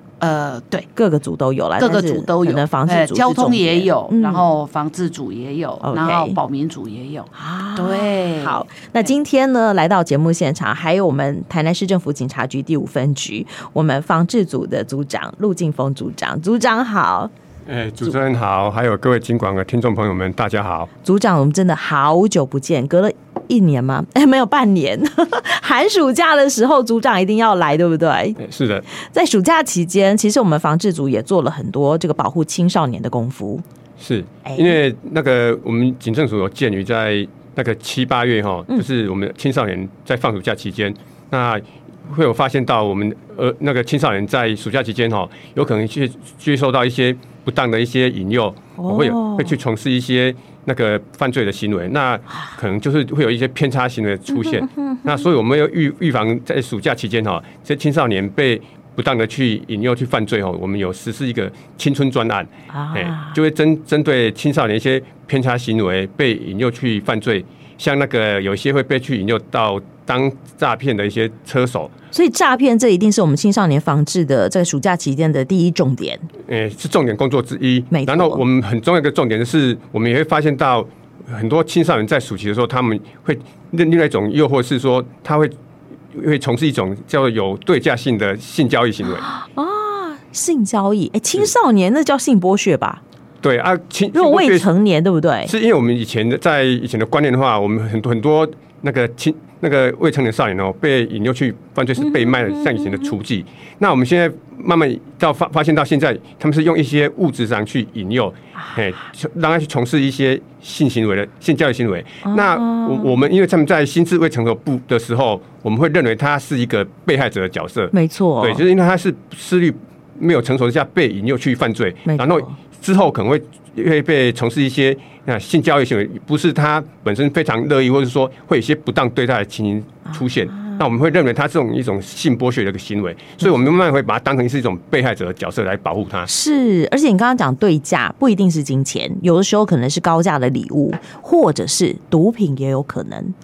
呃，对，各个组都有啦，各个啊但是组都有，可能防治呃组是交通也有重点，然后防治组也有， OK 然后保民组也有。啊对好，那今天呢，来到节目现场，还有我们台南市政府警察局第五分局，我们防治组的组长陆进峰组长，组长好，哎，主持人好，还有各位金广的听众朋友们，大家好。组长，我们真的好久不见，隔了一年吗？ 哎，没有半年。寒暑假的时候，组长一定要来，对不对？哎是的，在暑假期间，其实我们防治组也做了很多这个保护青少年的功夫。是哎因为那个我们警政署有鉴于在那个七八月哈，嗯就是我们青少年在放暑假期间，那会有发现到我们呃那个青少年在暑假期间哈，有可能去接受到一些不当的一些引诱，哦会有会去从事一些那个犯罪的行为，那可能就是会有一些偏差行为出嗯现。那所以我们要预预防在暑假期间哈，这青少年被。不当的去引诱去犯罪哦，我们有实施一个青春专案，啊哎、就会针针对青少年一些偏差行为被引诱去犯罪，像那个有一些会被去引诱到当诈骗的一些车手，所以诈骗这一定是我们青少年防治的在暑假期间的第一重点。诶、是重点工作之一没。错然后我们很重要的一个重点是，我们也会发现到很多青少年在暑期的时候，他们会另另外一种诱惑是说，他会会从事一种叫做有对价性的性交易行为。啊性交易，哎，青少年那叫性剥削吧？对啊，青如果性未剥削成年，对不对？是因为我们以前的在以前的观念的话，我们很多很多那个青那个未成年少年哦，被引诱去犯罪是被卖的，像以前的雏嗯妓。那我们现在慢慢到发发现到现在，他们是用一些物质上去引诱，啊哎，就让他去从事一些性行为的性教育行为。嗯那我我们因为他们在心智未成熟不的时候，我们会认为他是一个被害者的角色，没错，啊对，就是因为他是思虑没有成熟之下被引诱去犯罪没，错然后之后可能会会被从事一些啊性教育行为，不是他本身非常乐意，或者说会有一些不当对待的情形出现。啊那我们会认为他这种一种性剥削的一个行为，所以我们慢慢会把它当成是一种被害者的角色来保护他。是，而且你刚刚讲对价不一定是金钱，有的时候可能是高价的礼物，或者是毒品也有可能。